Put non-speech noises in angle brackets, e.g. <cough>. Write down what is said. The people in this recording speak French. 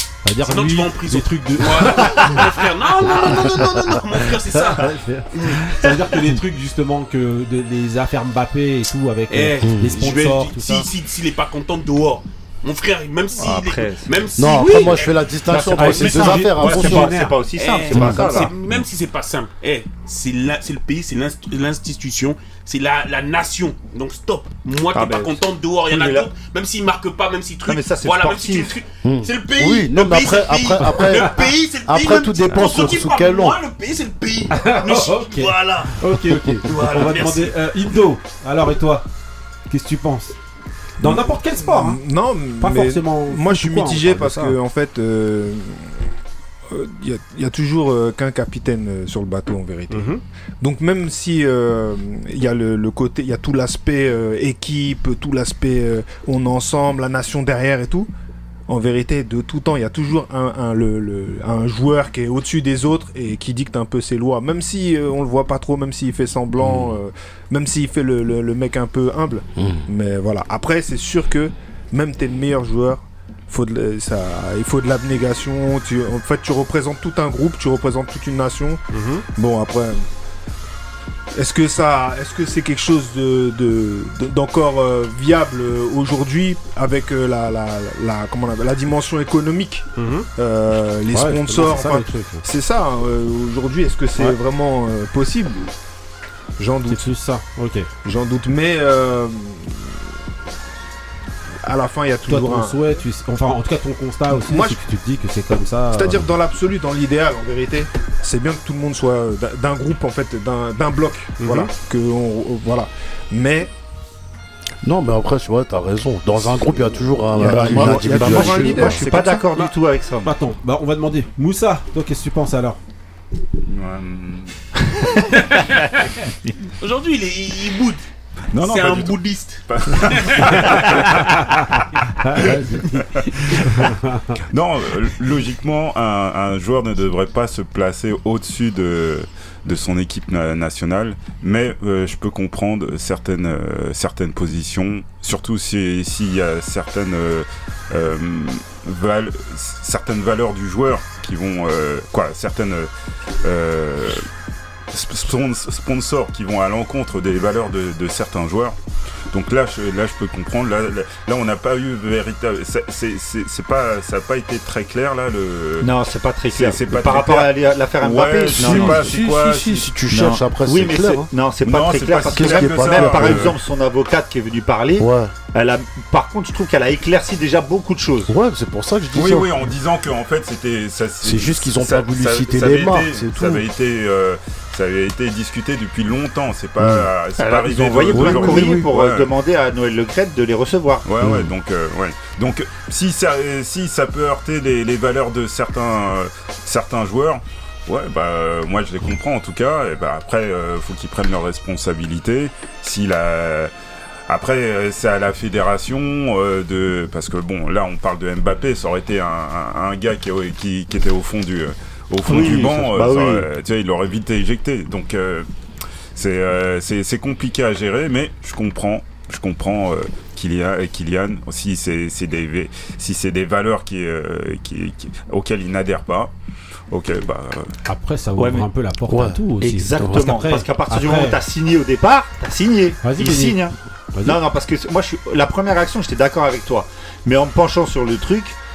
C'est-à-dire Sinon tu vas en prison. de. <laughs> Mon frère, non, non, non, non, non, non, mon frère, c'est ça. ça veut dire que les trucs, justement, que les affaires Mbappé et tout, avec eh, euh, les sponsors, si, ça. Si, si, s'il est pas content, dehors mon frère, même si, Après, même si, Non, oui, après, moi, je fais la distinction c'est pas entre ces deux simple. affaires. Ouais, c'est pas, aussi simple, eh, c'est pas ça là. Même si c'est pas simple, eh, c'est le pays, c'est l'inst- l'institution, c'est la, la nation. Donc stop. Moi, t'es Ah, pas ben, content dehors, il y en a d'autres. Même s'ils marquent pas, même s'ils truc. Non, mais ça, c'est voilà, même si truc. C'est le pays. Oui, non, mais après- le pays. après- après- le pays, c'est le pays. après, tout dépend sur- quel Moi, angle. le pays, c'est le pays. <laughs> Voilà. Ok, ok. On va demander. euh, Indo, alors et toi Qu'est-ce que tu penses? Dans n'importe quel sport, hein Non, Pas mais forcément. moi je suis quoi, mitigé de parce que en fait, euh, euh, il y, a- il y a toujours euh, qu'un capitaine euh, sur le bateau en vérité. Mhm. Donc même si euh, il y a le, le côté, il y a tout l'aspect euh, équipe, tout l'aspect euh, on est ensemble, la nation derrière et tout. En vérité, de tout temps, il y a toujours un, un, le, le- un joueur qui est au-dessus des autres et qui dicte un peu ses lois. Même si euh, on le voit pas trop, même s'il fait semblant, euh, même s'il fait le, mec un peu humble. Mm. Mais voilà. Après, c'est sûr que même t'es le meilleur joueur, faut de, la- ça, il faut de l'abnégation. Tu, en fait, tu représentes tout un groupe, tu représentes toute une nation. Mhm. Bon, après, est-ce que ça, est-ce que c'est quelque chose de, de- de- d'encore euh, viable euh, aujourd'hui avec euh, la, la, la, comment on la dimension économique, Mhm. euh, les Ouais, sponsors. c'est ça, c'est hein, aujourd'hui, est-ce que c'est Ouais. vraiment possible? J'en C'est doute. plus ça. Ok. J'en doute, mais à la fin, il y a Toi, toujours ton un. souhait, tu... enfin, en tout cas, ton constat aussi, Moi, c'est que tu te dis que c'est comme ça. C'est-à-dire euh, dans l'absolu, dans l'idéal, en vérité, c'est bien que tout le monde soit euh, d'un- groupe en fait, d'un bloc, Mhm. voilà, que on- voilà. Mais Non, mais après, tu vois, t'as raison. Dans un groupe, il y a toujours un, une. Moi, je suis pas d'accord du tout avec ça. bah, Attends, bah, on va demander. Moussa, toi, qu'est-ce que tu penses alors? <laughs> Aujourd'hui, il, est- il, il boude. Non, non, c'est un bouddhiste. <laughs> Non, euh, logiquement, un, un joueur ne devrait pas se placer au-dessus de, de son équipe na- nationale, mais euh, je peux comprendre certaines, euh, certaines positions, surtout si- s'il y a certaines, euh, val- certaines valeurs du joueur qui vont. quoi, certaines. Sp- spon- sponsors qui vont à l'encontre des valeurs de, de certains joueurs. Donc là, je, là, je peux comprendre. Là, là, là, on n'a pas eu véritable. C'est pas, ça n'a pas été très clair là. Le. Non, c'est pas très clair. C'est- c'est pas Par très rapport à l'affaire Mbappé, Ouais, je non, sais non, pas, Si, quoi, si, si, si- si tu non. cherches après, Oui, c'est mais clair. c'est- hein. non, c'est pas Non, très clair pas parce que même, que ça, même, par euh, exemple son avocate qui est venue parler, Ouais, elle a, par contre, je trouve qu'elle a éclairci déjà beaucoup de choses. ouais, c'est pour ça que je dis Oui, ça. oui, en disant qu'en fait c'était. C'est juste qu'ils ont pas voulu citer les marques. Ça avait été, euh, ça avait été discuté depuis longtemps. C'est pas. c'est arrivé ils ont envoyé de- plein de courriers pour euh, Ouais. demander à Noël Le Gret de les recevoir. Ouais, ouais, donc, euh, ouais. Donc, si ça, si ça peut heurter les, les valeurs de certains, euh, certains joueurs, ouais, bah, euh, moi je les comprends en tout cas. Et bah, après, euh, faut qu'ils prennent leurs responsabilités. Si la. Après, euh, c'est à la fédération euh, de. Parce que bon, là, on parle de Mbappé, ça aurait été un, un- un gars qui, qui, qui était au fond du, au fond Oui, du ça, banc, bah euh, ça oui. aurait- tu vois, il aurait vite été éjecté. Donc, euh, c'est euh, c'est compliqué à gérer, mais je comprends. Je comprends euh, Kylian, Kylian si c'est c'est des si c'est des valeurs qui, euh, qui, qui- auxquelles il n'adhère pas. Ok, bah euh, Après, ça ouvre Ouais, mais- un peu la porte Ouais, à tout aussi. Exactement. Parce qu'à partir du moment où t'as signé au départ, t'as signé. Vas-y, Il signe. hein. Non, non, parce que moi, je suis... la première réaction, j'étais d'accord avec toi. Mais en me penchant sur le truc,